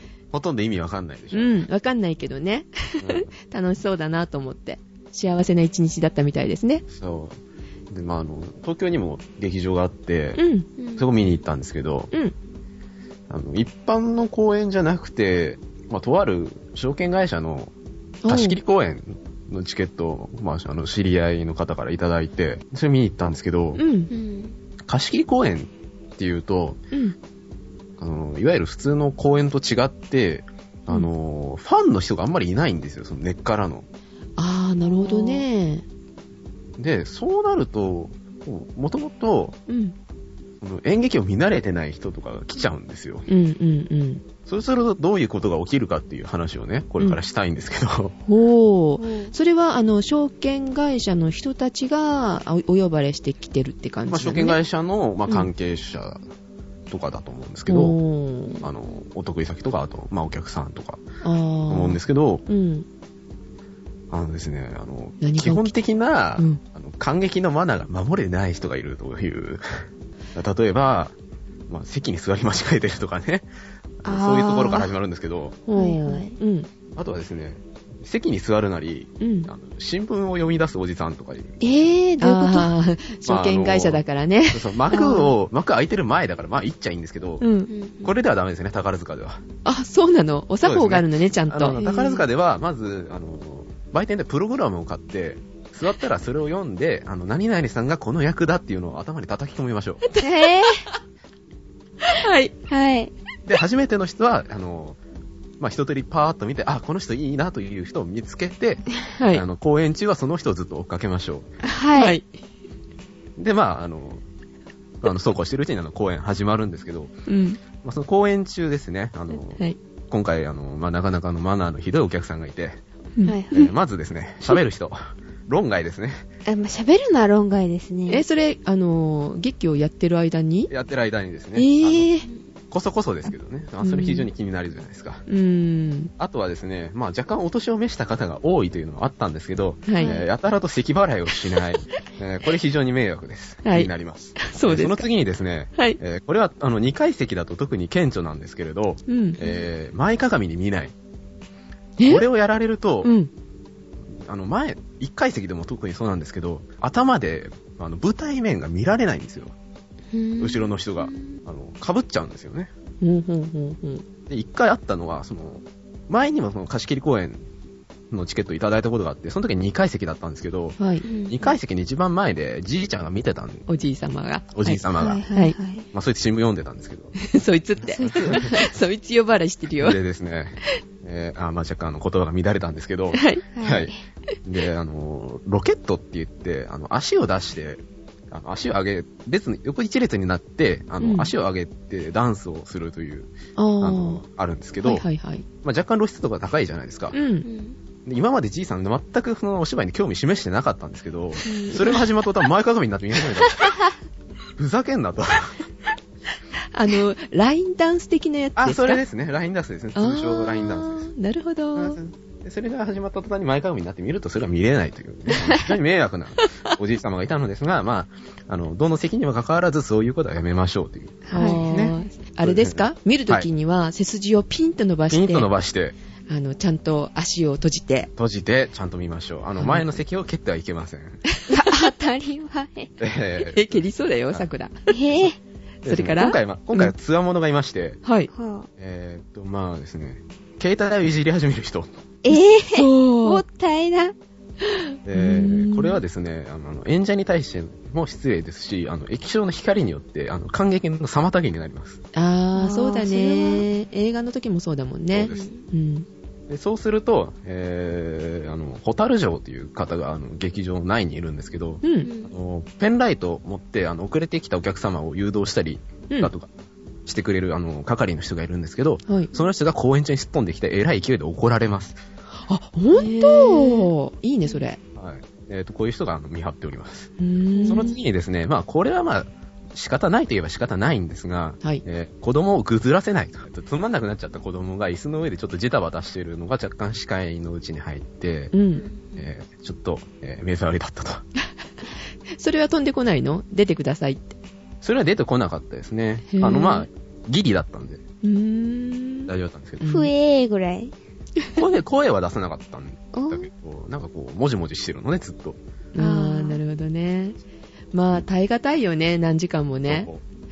ほとんど意味わかんないでしょ。うん、わかんないけどね。楽しそうだなと思って。幸せな一日だったみたいですね。うんそう。で、まあ、あの、東京にも劇場があって、うん、うんそこ見に行ったんですけど、うん、あの、一般の公演じゃなくて、まあ、とある証券会社の貸し切り公演のチケットを、まあ、あの、知り合いの方からいただいて、それ見に行ったんですけどう、んう、ん。貸し切り公演っていうと、うん。あの、いわゆる普通の公演と違って、あの、ファンの人があんまりいないんですよ、その根っからの。あー、なるほどね。で、そうなると、こうもともと、うん、その演劇を見慣れてない人とかが来ちゃうんですよ。うん、うん、うん。そうするとどういうことが起きるかっていう話をね、これからしたいんですけど。ほー。うんそれは、あの、証券会社の人たちがあお呼ばれしてきてるって感じまあ、なの、証ね券社会社の、まあ、関係者とかだと思うんですけど、あの、お得意先とか、あと、まあ、お客さんとか、あー思うんですけど、うん。あのですね、あの何が起、き基本的な、うんあの、感激のマナーが守れない人がいるという、 例えば、まあ、席に座り間違えてるとかね、あのあーそういうところから始まるんですけど、はいはいうん。あとはですね、席に座るなり、うん。あの新聞を読み出すおじさんとかいる。えー、どういうことああ、証券会社だからね。そうそう幕 を、幕開いてる前だから、まあ、行っちゃいいんですけど、うん。これではダメですね、宝塚では。あ、そうなの。お作法があるのね、ちゃんあの、と。宝塚では、まず、あの、売店でプログラムを買って、座ったらそれを読んで、あの、何々さんがこの役だっていうのを頭に叩き込みましょれ。えはい。ー、はい。う。で、初めての人は、あの、まあ、一通りパーッと見て、あ、この人いいなという人を見つけて、はいあ。の、公演中はその人をずっと追っかけましょはい。い。う。で、まあ、あの、あの、そうこうしてるうちにあの、公演始まるんですけど、うん。まあ、その公演中ですね、あの、はい。今回、あの、まあ、なかなかのマナーのひどいお客さんがいて、うんはい。えーまずですね、喋る人、論外ですね。あまあ喋るのは論外ですね。え、それ、あのー、劇をやってる間にやってる間にですね、ええー。あのこそこそですけどね、まあ、それ非常に気になるじゃないですか。うん。あとはですね、まあ若干お年を召した方が多いというのはあったんですけど、はえーい。やたらと咳払いをしない。えーこれ非常に迷惑です。はい気になります。 そうですそのか。次にですね、はい。えーこれはあの2階席だと特に顕著なんですけれど、うん。えー前鏡に見ない。えこれをやられると、うん。あの前、1階席でも特にそうなんですけど、頭であの舞台面が見られないんですよ。後後ろの人が。あの、被っちゃうんですよね。ほうほうほうほう。で、一回あったのは、その、前にもその貸し切り公演のチケットいただいたことがあって、その時に2階席だったんですけど、はい。 2階席に一番前でじいちゃんが見てたんおじい様が。おじい様が。はいはいはい。 まあ、そうやって新聞読んでたんですけど。はいそいつって。そいつ呼ばれしてるよ。でですね、えーあまあ、若干あの言葉が乱れたんですけど、はい。はい。で、あの、ロケットって言って、あの、足を出して、あの足を上げ、列に、横一列になって、あの、うん足を上げてダンスをするという、ああーの、あるんですけど、はいはいはい。まあ、若干露出度が高いじゃないですか。う。うんんで今までじいさん全くそのお芝居に興味示してなかったんですけど、うんそれが始まると多分前かがみになって見始めた。ふざけんなと。あの、ラインダンス的なやつですか。あ、それですすね。ラインダンスですね。あー通称ラインダンスです。なるほど。でそれが始まった途端に前かがみになって見るとそれは見れないという、ね、非常に迷惑なおじい様がいたのですが、まあ、あの、どの席にも関わらずそういうことはやめましょうという。はい、ねあれですか見るときには背筋をピンと伸ばピしンて、と伸ばして、あの、ちゃんと足を閉じて、閉じて、ちゃんと見ましょう。あの、前の席を蹴ってはいけません。当たり前。え え、蹴りそうだよ、桜。ええーそれから今回は、今回はツアーものがいまして、はい。はあえーっと、まあですね、携帯をいじり始め る人。ええもそっ。たいな。うえーんこれはですね、あのあの演者に対しても失礼ですし、あの液晶の光によってあの感激の妨げになります。あー、あーそうだね。映画の時もそうだもんねそうで。すうん。でそうすると、えーあの、ホタル城という方があの劇場の内にいるんですけど、う。うんあんのペンライトを持ってあの遅れてきたお客様を誘導したりうん。だとかしてくれる、あの係の人がいるんですけど、はい。その人が公演中にすっ飛んできて、えらい勢いで怒られます。あ、ほんといいね、それ。はい。えーと、こういう人があの見張っております。うーんその次にですね、まあ、これはまあ、仕方ないといえば仕方ないんですが、はいえー子供をぐずらせないと。つまんなくなっちゃった子供が椅子の上でちょっとジタバタしてるのが若干視界のうちに入って、うん。えーちょっと、えー目障りだったと。 それは飛んでこないの出てくださいって。それは出てこなかったですね。へーあの、まあ、ギリだったんでうーん。大丈夫だったんですけどうん、ふえーぐらい。声声は出さなかったんだおけど、なんかこう、もじもじしてるのね、ずっと。あー、なるほどね。まあ、耐え難いよね、何時間もね。